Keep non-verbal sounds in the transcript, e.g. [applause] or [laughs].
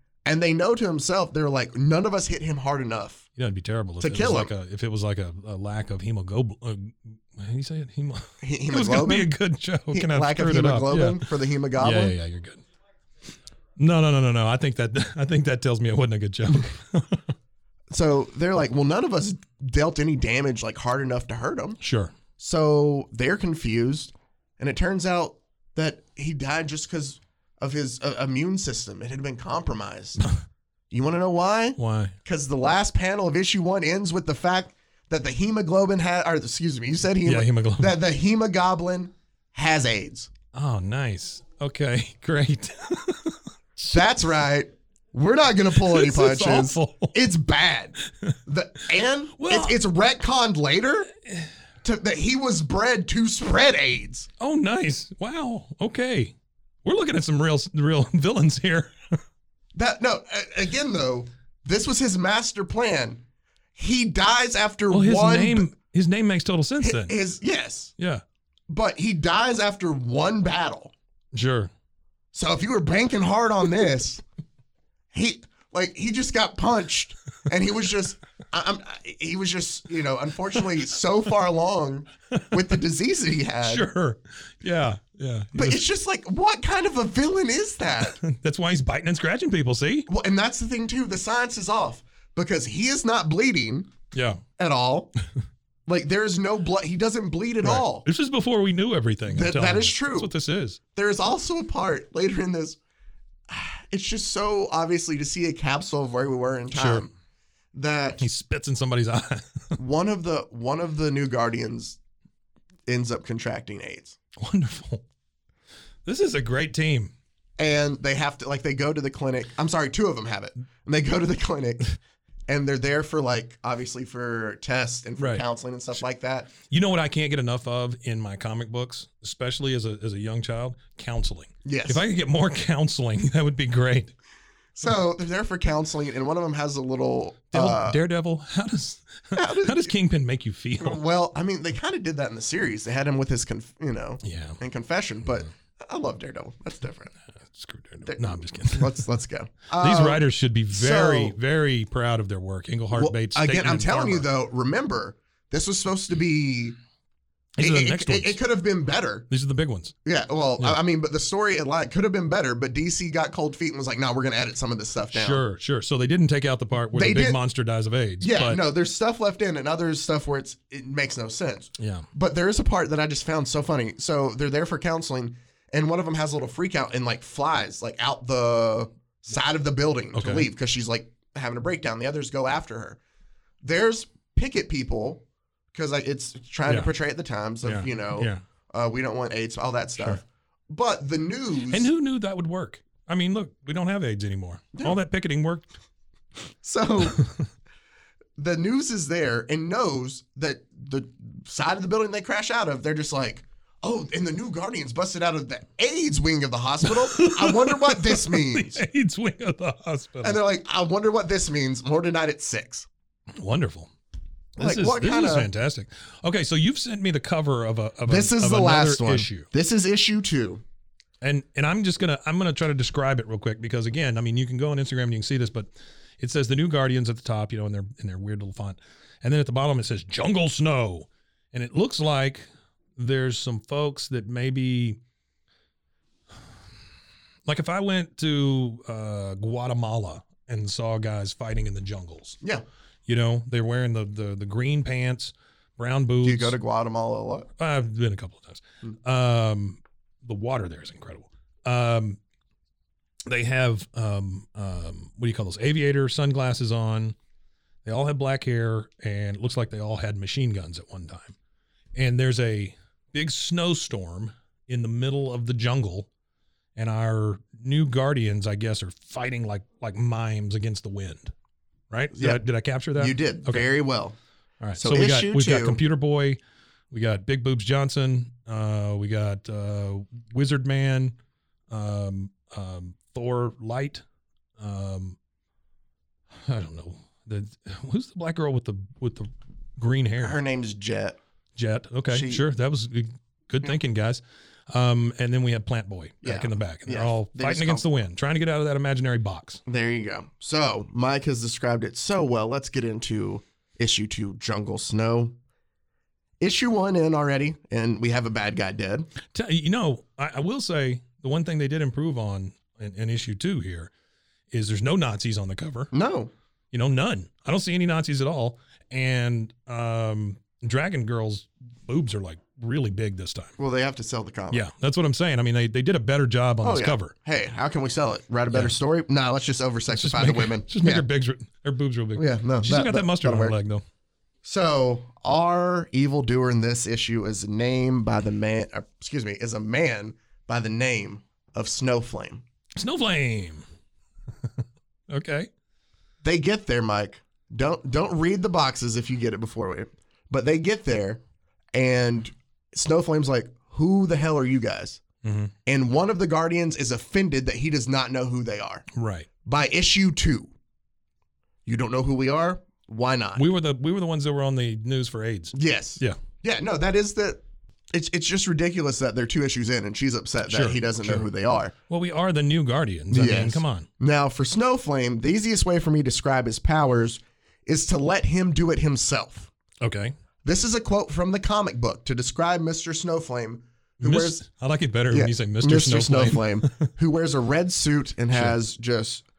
And they know to himself, they're like, none of us hit him hard enough. You know, it'd be terrible if To it kill was like a if it was like a, a lack of hemoglobin. Uh, how do you say it? Hemo- [laughs] He- it was gonna be a hemoglobin? good joke. He- Can I lack of screwed it up? hemoglobin for the Yeah. yeah, hemoglobin. yeah, yeah. You're good. No, no, no, no, no. I think that [laughs] I think that tells me it wasn't a good joke. [laughs] So they're like, well, none of us dealt any damage like hard enough to hurt him. sure. So they're confused, and it turns out that he died just because of his uh, immune system. It had been compromised. [laughs] you want to know why? Why? Because the last panel of issue one ends with the fact that the hemoglobin had, or excuse me, you said hemo- Yeah, hemoglobin. that the hemoglobin has AIDS. Oh, nice. Okay, [laughs] great. That's right. We're not gonna pull any [laughs] This is punches. awful. It's bad. The and Well- it's, it's retconned later to, that he was bred to spread AIDS. Oh, nice. Wow. Okay. We're looking at some real real [laughs] villains here. That no. a- Again, though, this was his master plan. He dies after Well, his one. name his name makes total sense his, [laughs] then. yes, yeah, but he dies after one battle. sure. So if you were banking hard on this, he like he just got punched, and he was just. I- I'm, I- he was just, you know, unfortunately so far along with the disease that he had. Sure. Yeah. Yeah. He But was- it's just like, what kind of a villain is that? that's why he's biting and scratching people, see? well, and that's the thing, too. The science is off because he is not bleeding. Yeah. at all. like there is no blood. He doesn't bleed at all. This is before we knew everything. I'm Oh. That- telling that is you. true. That's what this is. There is also a part later in this. It's just so obviously to see a capsule of where we were in time Sure. that He spits in somebody's [laughs] eye. one of the one of the new guardians ends up contracting AIDS. Wonderful. This is a great team. And they have to like they go to the clinic. I'm sorry, two of them have it. And they go to the [laughs] clinic and they're there for like obviously for tests and for Right. counseling and stuff like that. You know what I can't get enough of in my comic books, especially as a as a young child? Counseling. Yes. [laughs] If I could get more counseling, that would be great. So they're there for counseling, and one of them has a little. Devil, uh, Daredevil. How does how does, Kingpin make you feel? well, I mean, they kind of did that in the series. They had him with his, conf- you know, Yeah, and confession. But I love Daredevil. That's [laughs] different. screw Daredevil. No, I'm just kidding. Let's let's go. [laughs] These Um, writers should be very, so- very proud of their work. Englehart well, Bates. again, Staten, I'm and telling you Farmer. though. Remember, this was supposed to be. it, These are the it- next it- ones. it could have been better. These are the big ones. Yeah, well, Yeah. I I mean, but the story it like could have been better, but DC got cold feet and was like, "No, we're going to edit some of this stuff down." Sure, sure. So they didn't take out the part where They the big did- monster dies of AIDS. Yeah, but- no, there's stuff left in, and others stuff where it's it makes no sense. Yeah. But there is a part that I just found so funny. So they're there for counseling, and one of them has a little freak out and like flies like out the side of the building Okay. to leave because she's like having a breakdown. The others go after her. There's picket people because like, it's trying Yeah. to portray at the times of yeah, you know Yeah. uh, we don't want AIDS, all that stuff. Sure. But the news And who knew that would work? I mean, look, we don't have AIDS anymore. All that picketing worked. [laughs] So the news is there and knows that the side of the building they crash out of, they're just like, oh, and the new Guardians busted out of the AIDS wing of the hospital. I wonder what [laughs] this means. [laughs] AIDS wing of the hospital. And uh, they're like, I wonder what this means. More tonight at six. Wonderful. This Like, is what this kinda- is fantastic. Okay, so you've sent me the cover of a of This a, is of the another last one. issue, This is issue two. and and I'm just gonna I'm gonna try to describe it real quick because again, I mean, you can go on Instagram and you can see this, but it says the new Guardians at the top, you know, in their in their weird little font, and then at the bottom it says Jungle Snow, and it looks like there's some folks that maybe. Like if I went to uh, Guatemala and saw guys fighting in the jungles, Yeah. you know, they're wearing the the, the green pants, brown boots. Do you go to Guatemala a lot? I've been a couple of times. Hmm. Um, the water there is incredible. Um, they have um, um, what do you call those? Aviator sunglasses on. They all have black hair, and it looks like they all had machine guns at one time. And there's a big snowstorm in the middle of the jungle, and our new guardians, I guess, are fighting like like mimes against the wind. Right? Did, I, Yeah. did I capture that? You did Okay. very well. All right. So, So we got issue we've got two- Computer Boy, we got Big Boobs Johnson, uh, we got uh, Wizard Man, um, um, Thor Light. Um, I don't know the who's the black girl with the with the green hair. Her name's Jet. Jet. Okay, She- sure. That was good good thinking, guys. Um, and then we have Plant Boy back Yeah. in the back, and they're Yeah. all They fighting just against the wind, trying to get out of that imaginary box. There you go. So Mike has described it so well. Let's get into issue two, Jungle Snow. Issue one in already, and we have a bad guy dead. Tell- You know, I, I will say the one thing they did improve on in, in issue two here is there's no Nazis on the cover. No. You know, none. I don't see any Nazis at all. And um, Dragon Girl's boobs are like really big this time. Well, they have to sell the comic. Yeah, that's what I'm saying. I mean, they, they did a better job on Oh, this yeah. cover. Hey, how can we sell it? Write a better Yeah. story? No, let's just Just oversexify make the women. Just make yeah. her bigs, her boobs real big. Yeah, no. She's still got that, mustard on her that'll work. leg though. So our evildoer in this issue is named by the man. uh, excuse me, is a man by the name of Snowflame. Snowflame. [laughs] okay. they get there, Mike. Don't don't read the boxes if you get it before we. But they get there, and Snowflame's like, "Who the hell are you guys?" Mhm. And one of the guardians is offended that he does not know who they are. Right. By issue two, you don't know who we are. Why not? We were the we were the ones that were on the news for AIDS. yes. Yeah. Yeah. No, that is the. It's it's just ridiculous that they're two issues in, and she's upset that Sure, he doesn't sure. know who they are. Well, we are the new guardians. I mean, Yes. come on. Now, for Snowflame, the easiest way for me to describe his powers is to let him do it himself. Okay. This is a quote from the comic book to describe Mr. Snowflame, who Mis- wears I like it better yeah, when you say Mr. Snowflame. [laughs] who wears a red suit and has just